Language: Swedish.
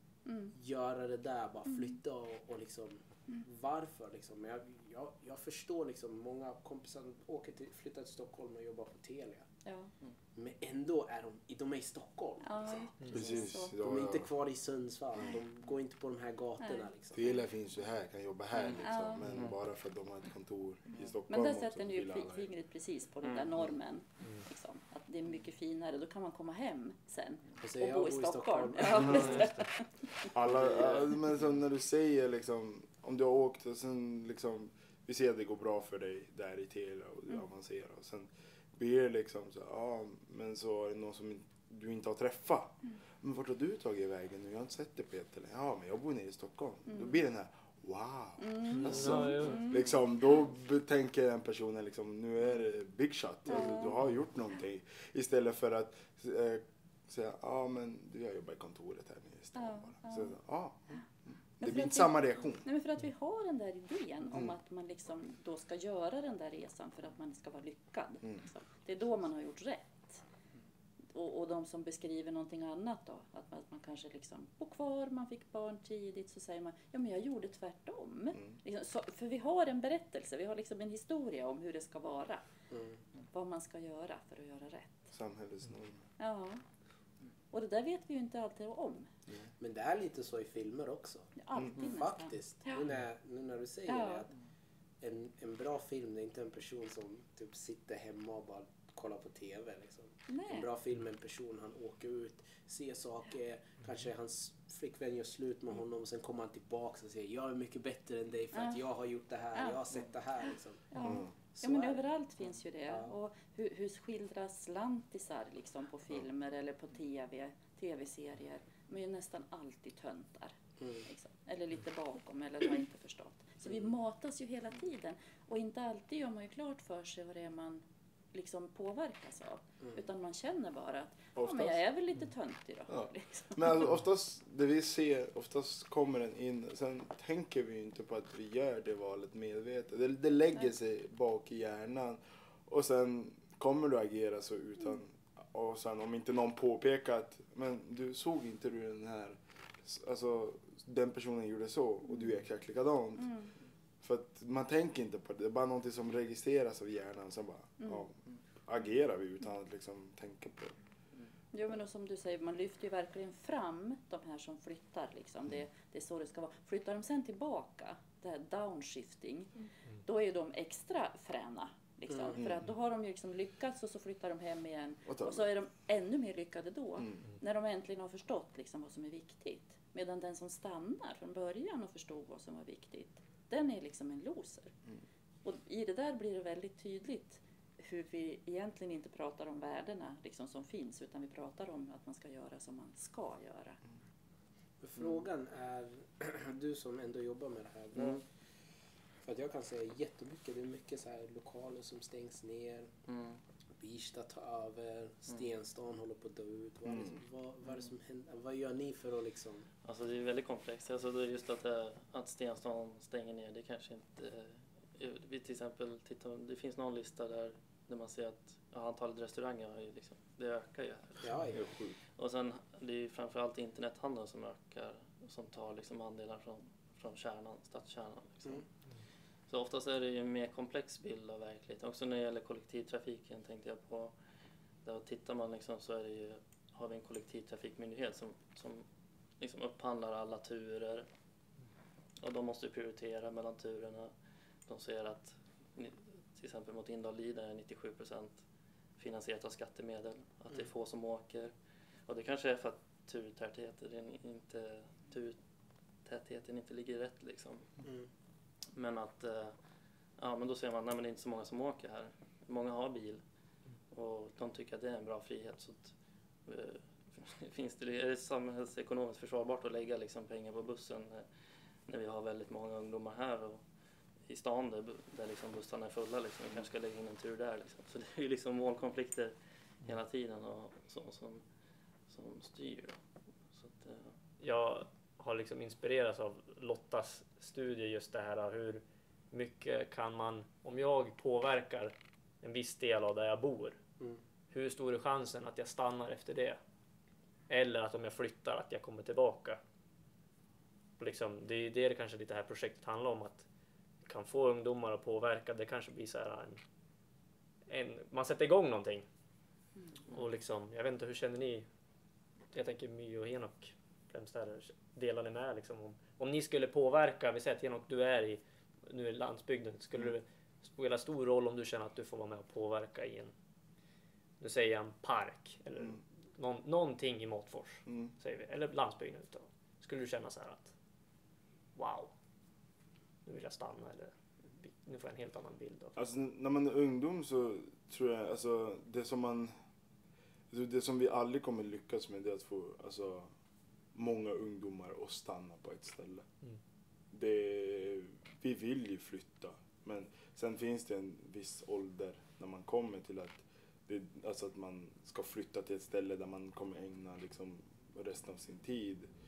Mm. göra det där, bara flytta och, och liksom varför liksom. Men jag, jag, jag förstår liksom många kompisar åker till, flyttar till Stockholm och jobbar på Telia. Ja. Men ändå är de, de är i Stockholm. Ja, Precis. De är inte kvar i Sundsvall. De går inte på de här gatorna liksom. Telia finns ju här, kan jobba här liksom. Ja. Men bara för att de har ett kontor i Stockholm Men där sätter ni ju fingret precis på den där normen. Liksom. Att det är mycket finare, då kan man komma hem sen Och och bo i bor i Stockholm. Stockholm. Alla, men som när du säger liksom, om du har åkt och sen liksom, vi ser att det går bra för dig där i Telia och du Mm. avancerar och sen blir det liksom så, ja men så är det någon som du inte har träffat. Mm. Men vart har du tagit vägen nu? Jag har inte sett dig jättelänge. Ja men jag bor nere i Stockholm. Mm. Då blir den här, wow. Alltså, Ja, ja. Liksom, då tänker den personen liksom, nu är det big shot. Alltså, Ja. du har gjort någonting. Istället för att eh, säga, ja men du jag jobbar i kontoret här nere i stan bara. Så, ja. Det blir inte samma reaktion. Nej, men för att vi har den där idén om Mm. att man liksom då ska göra den där resan för att man ska vara lyckad. Mm. Liksom. Det är då man har gjort rätt. Och, och de som beskriver någonting annat då, att man, att man kanske liksom bor kvar, man fick barn tidigt, så säger man ja men jag gjorde tvärtom. Mm. Liksom, så, för vi har en berättelse, vi har liksom en historia om hur det ska vara. Mm. Vad man ska göra för att göra rätt. Samhällets normer. Ja. Och det där vet vi ju inte alltid om. Men det är lite så i filmer också. Alltid Mm. Faktiskt. Ja. Nu, när, nu när du säger Ja. det. Att en, en bra film det är inte en person som typ sitter hemma och bara kollar på TV. Liksom. En bra film är en person, han åker ut, ser saker, kanske hans flickvän gör slut med honom och sen kommer han tillbaka och säger jag är mycket bättre än dig för att Ja. jag har gjort det här, Ja. jag har sett det här. Liksom. Ja. Mm. Så Ja men det. överallt finns ju det. Ja. Och hur, hur skildras lantisar liksom på filmer eller på TV, tv-serier? De är ju nästan alltid töntar. Mm. Liksom. Eller lite bakom eller har inte förstått. Så vi matas ju hela tiden. Och inte alltid gör man ju klart för sig vad det är man liksom påverkas av. Mm. Utan man känner bara att ja, men jag är väl lite töntig då. Ja. Liksom. Men alltså, oftast, det vi ser, oftast kommer den in. Sen tänker vi ju inte på att vi gör det valet medvetet. Det, det lägger Nej. sig bak i hjärnan. Och sen kommer du agera så utan... Och sen om inte någon påpekar att men du såg inte du den här... Alltså den personen gjorde så och du är exakt likadant. Mm. För att man tänker inte på det. Det är bara någonting som registreras av hjärnan. Sen bara Mm. ja, agerar vi utan att liksom tänka på det. Jo men och som du säger, man lyfter ju verkligen fram de här som flyttar. Liksom. Det, det är så det ska vara. Flyttar de sen tillbaka, det här downshifting, då är de extra fräna. Liksom. Mm. För att då har de ju liksom lyckats och så flyttar de hem igen. Och Och så är de ännu mer lyckade då. Mm. När de äntligen har förstått liksom vad som är viktigt. Medan den som stannar från början och förstod vad som var viktigt, den är liksom en loser. Mm. Och i det där blir det väldigt tydligt hur vi egentligen inte pratar om värdena liksom som finns, utan vi pratar om att man ska göra som man ska göra. Men Frågan är, du som ändå jobbar med det här. Mm. För att jag kan säga jättemycket. Det är mycket så här lokaler som stängs ner. Mm. Birsta tar över, Stenstan håller på att dö ut. Vad, som- vad, vad är det som händer? Vad gör ni för att liksom... Alltså det är väldigt komplext. Alltså det är just att, det, att Stenstan stänger ner, det kanske inte... eh, Vi till exempel tittar, det finns någon lista där, där man ser att ja, antalet restauranger har ju liksom, det ökar ju här. Ja, ja. Och sen det är ju framförallt internethandeln som ökar, som tar liksom andelar från, från kärnan, stadskärnan. Liksom. Mm. Så oftast är det ju en mer komplex bild av verkligheten. Också när det gäller kollektivtrafiken tänkte jag på. Där tittar man liksom så är det ju, har vi en kollektivtrafikmyndighet som, som liksom upphandlar alla turer. Och de måste prioritera mellan turerna. De ser att till exempel mot Indal-Lida är 97% finansierat av skattemedel. Att det är Mm. få som åker. Och det kanske är för att turtätheten inte, turtätheten inte ligger rätt liksom. Mm. Men att, eh, ja men då ser man, nej men det är inte så många som åker här. Många har bil och de tycker att det är en bra frihet. Så att, eh, finns det, är det samhällsekonomiskt försvarbart att lägga liksom pengar på bussen när, när vi har väldigt många ungdomar här och i stan där, där liksom bussarna är fulla liksom. Vi kanske ska lägga in en tur där liksom. Så det är ju liksom målkonflikter hela tiden och så, som, som styr. Så att, eh, har liksom inspirerats av Lottas studie just det här hur mycket kan man, om jag påverkar en viss del av där jag bor, Mm. hur stor är chansen att jag stannar efter det? Eller att om jag flyttar att jag kommer tillbaka. Och liksom, det är det kanske lite här projektet handlar om, att kan få ungdomar att påverka. Det kanske blir så här en, en man sätter igång någonting. Och liksom, jag vet inte, hur känner ni? Jag tänker My och Henok främst där. Delar ni med liksom om, om ni skulle påverka, vi säger att Henok du är i, nu är landsbygden, skulle det spela stor roll om du känner att du får vara med och påverka i en, nu säger jag en park eller Mm. någon, någonting i Måtfors, Mm. säger vi, eller landsbygden utav. Skulle du känna så här att wow, nu vill jag stanna eller nu får jag en helt annan bild av Alltså när man är ungdom så tror jag, alltså det som man... Det som vi aldrig kommer lyckas med det är att få alltså, många ungdomar att stanna på ett ställe. Mm. Det, vi vill ju flytta, men sen finns det en viss ålder när man kommer till att, det, alltså att man ska flytta till ett ställe där man kommer ägna liksom resten av sin tid,